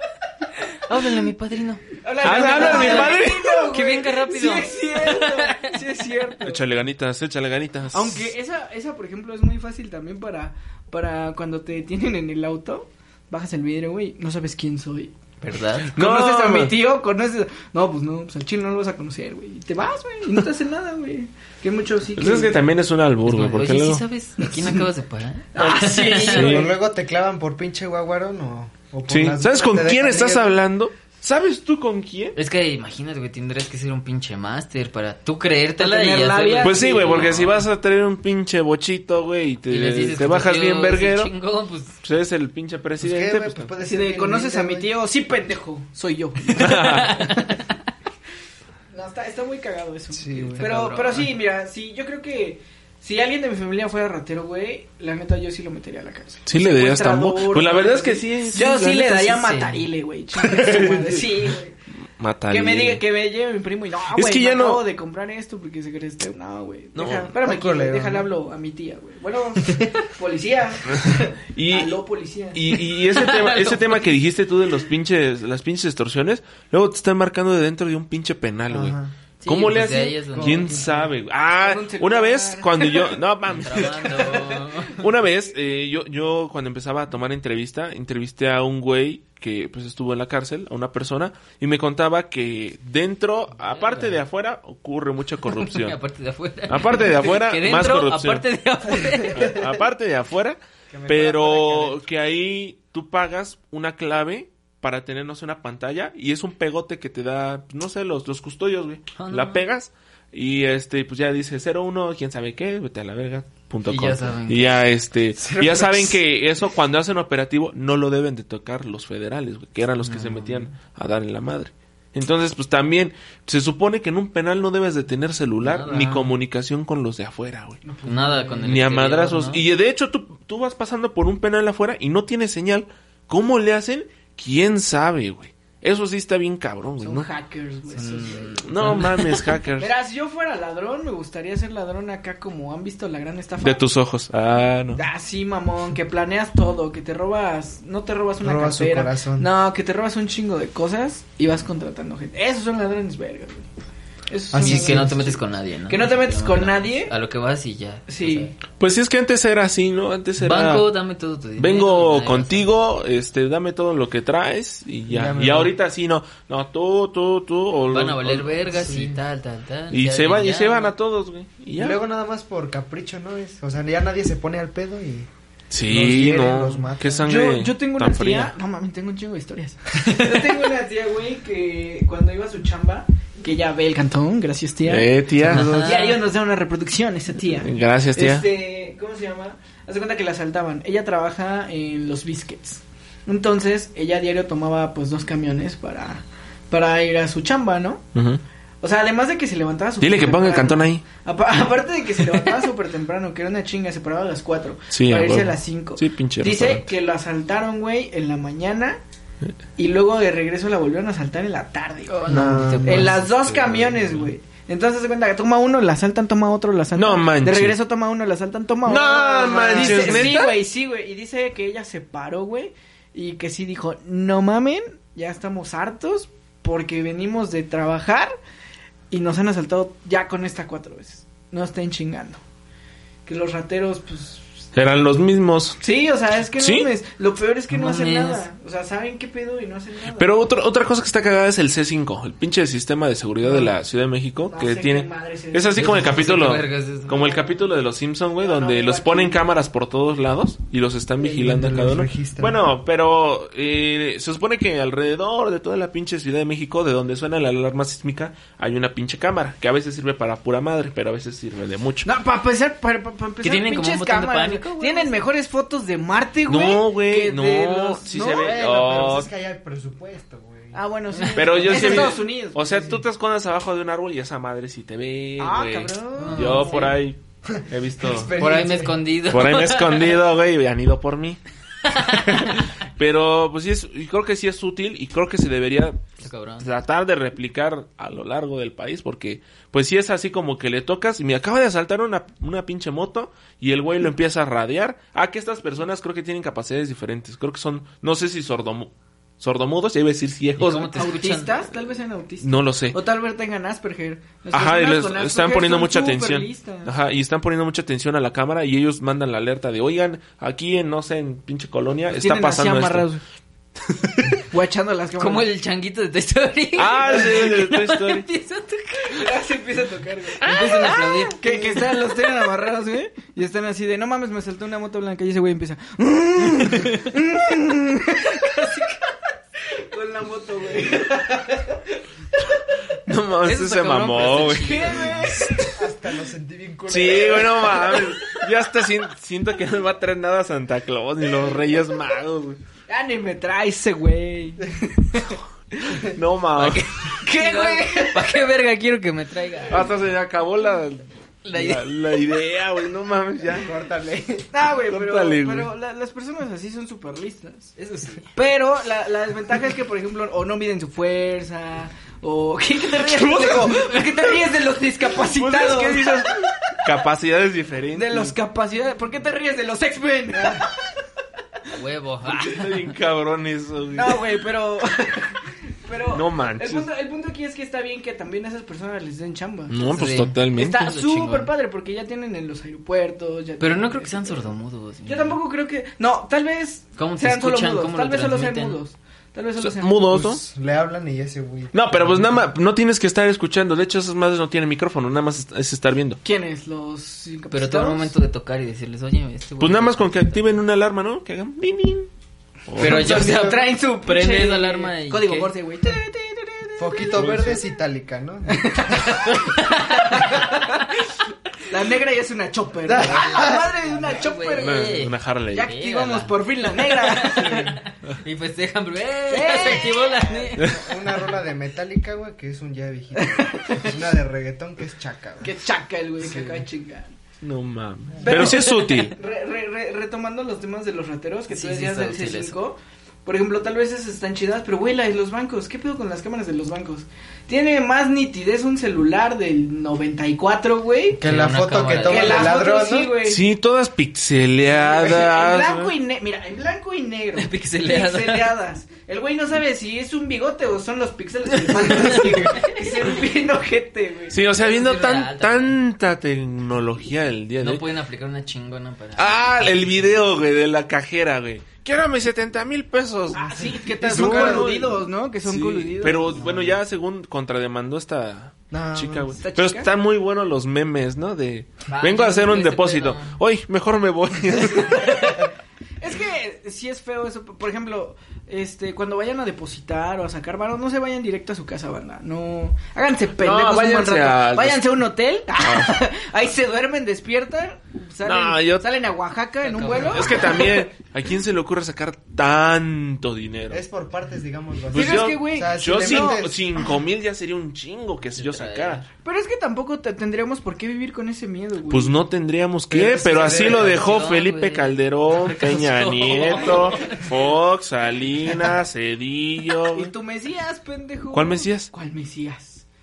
Háblenle a mi padrino. Háblale Ah, a háblale a mi padre. güey. Que venga rápido. Sí es cierto, sí es cierto. Échale ganitas, échale ganitas. Aunque esa, esa, por ejemplo, es muy fácil también para, para cuando te detienen en el auto, bajas el vidrio, güey, no sabes quién soy. ¿Verdad? No, ¿Conoces a mi güey. tío? ¿Conoces? No, pues no, pues al chino no lo vas a conocer, güey. Y te vas, güey, y no te hace nada, güey. Que mucho sí Pues es que también es un albur, güey, porque Oye, luego- ¿sí sabes a quién acabas de parar? Ah, sí. güey. Sí. O luego te clavan por pinche guaguarón o, o por Sí. las- ¿Sabes con te dejan quién estás libre. hablando? ¿Sabes tú con quién? Es que imagínate, güey, tendrías que ser un pinche máster para tú creértela Para y tener hacerlo. labia. Pues sí, güey, porque No. si vas a traer un pinche bochito, güey, y te, Y les dices te que bajas tu tío bien verguero, es un chingón, pues, pues eres el pinche Pues, ¿qué, presidente. güey? pues, Pues puede Así ser de, bien ¿conoces humilde, a mi güey. tío? Sí, pendejo, soy yo. no, está, está muy cagado eso. Sí, güey. pero, Cabrón. pero sí, mira, sí, yo creo que si alguien de mi familia fuera ratero, güey, la neta yo sí lo metería a la cárcel. Sí le darías Secuestrador, tambor. Pues la verdad es que güey, sí. Yo la sí le neta daría sí, sí. matarile, güey. chinga su madre, Sí, güey. Mataría. Que me diga, que me lleve mi primo y no, Es güey, que me ya no- acabo de comprar esto porque se crece. No, güey. No. Deja- espérame, aquí, Poco le va. déjale hablo a mi tía, güey. Bueno, policía. Y, Aló, policía. y, y ese tema, ese tema que dijiste tú de los pinches, las pinches extorsiones, luego te están marcando de dentro de un pinche penal, güey. Ajá. Sí, ¿Cómo le pues de hacen? ahí es donde- ¿Quién sabe? Ah, Con un celular. una vez cuando yo... No, mames. Contrabando. Una vez, eh, yo, yo cuando empezaba a tomar entrevista, entrevisté a un güey que pues estuvo en la cárcel, a una persona, y me contaba que dentro, aparte de afuera, ocurre mucha corrupción. aparte de afuera. Aparte de afuera, Que más dentro, corrupción. Aparte de afuera. A- aparte de afuera, Que me fuera pero que ahí tú pagas una clave para tener, no sé, una pantalla y es un pegote que te da, no sé, los, los custodios, güey. Ah, no. La pegas y este, pues ya dice 01, quién sabe qué, vete a la verga. Punto Y com. ya saben. Y ya, este, y ya Cerebros. saben que eso cuando hacen operativo no lo deben de tocar los federales, güey, que eran los que Ah. se metían a dar en la madre. Entonces, pues también se supone que en un penal no debes de tener celular Nada. ni comunicación con los de afuera, güey. pues, Nada con el Ni a exterior, madrazos. ¿no? Y de hecho, tú, tú vas pasando por un penal afuera y no tienes señal. ¿Cómo le hacen? ¿Quién sabe, güey? Eso sí está bien cabrón, güey. Son No, hackers, güey. esos, güey. No mames, hackers. Verás, si yo fuera ladrón, me gustaría ser ladrón acá como han visto la gran estafa. De tus ojos. Ah, no. Ah, sí, mamón, que planeas todo, que te robas, no te robas una Robas su cartera. corazón. No, que te robas un chingo de cosas y vas contratando gente. Esos son ladrones vergas, güey. Esos son Así Así ladrones. que no te metes con nadie, ¿no? Que no te metes No, con no. nadie. A lo que vas y ya. Sí. Pues sí, es que antes era así, ¿no? Antes era. Banco, dame todo tu dinero. Vengo Nadie contigo, este, dame todo lo que traes y Ya ya. me Y voy. ahorita sí, no. No, tú, tú, tú. o va a- Van lo- a valer o- vergas sí. y tal, tal, tal. Y Ya se van, y ya, se van ¿no? a todos, güey. Y Y ya. luego nada más por capricho, ¿no? es O sea, ya nadie se pone al pedo y... los Sí, hieren, los no. matan. Qué sangre. Yo, yo tengo tan una tía, fría. no mames, tengo un chingo de historias. Yo tengo una tía, güey, que cuando iba a su chamba, que ya ve el cantón, gracias tía. Eh, tía. Saludos. Y a ellos nos da una reproducción esa tía. Gracias, tía. Este, ¿cómo se llama? Haz de cuenta que la asaltaban. Ella trabaja en los biscuits. Entonces, ella a diario tomaba pues dos camiones para para ir a su chamba, ¿no? Ujú. O sea, además de que se levantaba súper Dile que ponga el cantón temprano. ahí. Apa- aparte de que se levantaba súper temprano, que era una chinga, se paraba a las 4 Sí, para a irse a huevo. las 5. Sí, pinche Dice restaurante. Eh. que lo asaltaron, güey, en la mañana y luego de regreso la volvieron a asaltar en la tarde. güey. No, te Ah. En pases. las dos camiones, güey. Entonces se cuenta que toma uno, la asaltan, toma otro, la asaltan. No manches. De regreso toma uno, la asaltan, toma No otro. manches, Dice- Sí, ¿neta? güey, sí, güey. Y dice que ella se paró, güey. Y que sí dijo, no mamen, ya estamos hartos porque venimos de trabajar y nos han asaltado ya con esta cuatro veces. No estén chingando. Que los rateros, pues... Eran los mismos. Sí, o sea, es que no ¿Sí? mames, Lo peor es que no, No hacen mames. nada. O sea, saben qué pedo y no hacen nada. Pero otro- otra cosa que está cagada es el C5, el pinche sistema de seguridad de la Ciudad de México Ah. No que sé tiene... qué madre es eso. es así como el No sé qué capítulo... verga es eso. Como el capítulo de los Simpson, güey, No, no, donde no, los aquí. ponen cámaras por todos lados y los están Y vigilando donde cada los uno. registran. Bueno, pero eh, se supone que alrededor de toda la pinche Ciudad de México, de donde suena la alarma sísmica, hay una pinche cámara, que a veces sirve para pura madre, pero a veces sirve de mucho. No, para empezar, para, para, empezar, Que tienen como pinches un botón de cámaras, pánico, güey. güey. Tienen mejores fotos de Marte, güey. No, güey, que de no, sí se ve. Bueno, Oh. pero pues es que allá hay presupuesto, güey. Ah, bueno, sí. Pero yo es sí he Estados visto- Unidos. O sea, güey. tú te escondes abajo de un árbol y esa madre sí te ve. Ah, güey. cabrón. Yo Sí. por ahí he visto. Por ahí me he escondido. por ahí me he escondido, güey, y han ido por mí. Pero pues sí es, y creo que sí es útil y creo que se debería Está cabrón. tratar de replicar a lo largo del país porque pues sí es así como que le tocas y me acaba de asaltar una, una pinche moto y el güey lo empieza a radiar. Ah, que estas personas creo que tienen capacidades diferentes. Creo que son, no sé si sordomu sordomudos, ya iba a decir ¿Y ciegos. cómo te escuchan? ¿Autistas? Tal vez sean autistas. No lo sé. O tal vez tengan Asperger. Las Ajá, personas y les con Asperger están poniendo son mucha súper atención. listas. Ajá, y están poniendo mucha atención a la cámara y ellos mandan la alerta de, oigan, aquí en, no sé, en pinche colonia está Pues Tienen así pasando amarrados. esto. Guachando las cámaras. Como el changuito de Toy Story. Ah, sí, de Toy Story. Empieza a tocar. se Ah, empieza a tocar, güey. Ah. Empiezan a aplaudir. Que, que están, los tienen amarrados, güey. Y están así de, no mames, me saltó una moto blanca. Y ese güey empieza. Con la moto, güey. No mames, Eso ese se está cabrón, pero mamó, está pues, güey. Hasta lo sentí bien culero. Sí, güey, no mames. Yo hasta sien- siento que no va a traer nada a Santa Claus ni los Reyes Magos, güey. Ya ni me trae ese güey. No mames. ¿Qué, güey? ¿Para qué verga quiero que me traiga? Hasta se acabó la, La la, idea. la idea, güey. No mames, ya. Córtale. No, Ah, güey, pero, Córtale, güey. pero la- las personas así son súper listas. Eso sí. Pero la, la desventaja es que, por ejemplo, o no miden su fuerza, o... ¿Qué, qué te ríes, pendejo? ¿Por qué te ríes de los Pues es discapacitados? que dices capacidades diferentes. De los capacidades... ¿Por qué te ríes de los X-Men? Huevo. Ah. Está bien cabrón eso, güey. No, güey, pero... Pero No manches. El, punto, el punto aquí es que está bien que también a esas personas les den chamba. No, pues Sí. totalmente. está es lo súper chingón. padre porque ya tienen en los aeropuertos. ya Pero tienen- no creo que sean sordomudos. Yo tampoco creo que. No, tal vez ¿Cómo te sean solo escuchan? mudos. ¿Cómo Tal lo vez solo sean transmiten? mudos. Tal vez solo O sea, sean Mudos, ¿no? Pues, le hablan y ya ese güey. No, pero pues nada más, no tienes que estar escuchando. De hecho, esas madres no tienen micrófono, nada más es- es estar viendo. ¿Quiénes? Los Pero te da incapacitados. un momento de tocar y decirles, oye, este güey- Pues nada más con que activen una alarma, ¿no? Que hagan bing, bing. Pero ya, o sea, traen su prende pinche esa alarma y Código ¿qué? Morse, güey. Foquito verde es itálica, ¿no? La negra ya es una chopper. güey. La madre de una chopper, Una, güey. una Harley. Eh, Ya activamos por fin la negra. Y festejan, pero, ¡eh! Ya se activó la ne- Una rola de metálica, güey, que es un ya viejito. Una de reggaetón que es chaca, güey. Qué chaca el güey que acaba de chingar. No mames. Pero, Pero- sí es útil. Re- re- re- retomando los temas de los rateros que Sí, tú sí, decías está del útil C5, eso. por ejemplo, tal vez esas están chidas, pero güey, la de los bancos, ¿qué pedo con las cámaras de los bancos? Tiene más nitidez un celular del 94, güey. Que Sí, la una foto que cámara. toma que el las ladrón, otras sí, ¿no? güey. Sí, todas Pues- En pixeleadas. blanco güey. y negro, mira, en blanco y negro. Pixeleadas. Pixeleadas. El güey no sabe si es un bigote o son los píxeles que le faltan. así, güey. Es un bien ojete, güey. Sí, o sea, viendo Sí, tan, real, tanta tecnología el día de No hoy. pueden aplicar una chingona para... Ah, el video, güey, de la cajera, güey. Quiero mis 70 mil pesos. Ah, sí, que tal, Es son un caro, coludidos, ¿no? Que son Sí, coludidos. Pero bueno, ya según contrademandó esta No, chica, güey. ¿esta Pero chica? están muy buenos los memes, ¿no? De Ah, vengo a yo hacer no un vi ese depósito. pedo. Hoy mejor me voy. Es que sí es feo eso. Por ejemplo, este, cuando vayan a depositar o a sacar varo, no se vayan directo a su casa, banda. No. Háganse pendejos. un buen váyanse rato. al- váyanse a un hotel. Ahí se duermen, despiertan. Salen, No, yo- salen a Oaxaca en un vuelo. es que también, ¿a quién se le ocurre sacar tanto dinero? Es por partes, digamos. Pues Pero yo- es que, güey. o sea, si Yo pues, le cinco, metes- cinco mil ya sería un chingo que si yo sacara. Pero es que tampoco te- tendríamos por qué vivir con ese miedo, güey. Pues no tendríamos que, Pero pues pero, es que así de- lo dejó no, Felipe güey. Calderón, Peña Castro. Nieto, Fox, Salinas, Cedillo. Y tu Mesías, pendejo. ¿Cuál Mesías? ¿Cuál Mesías?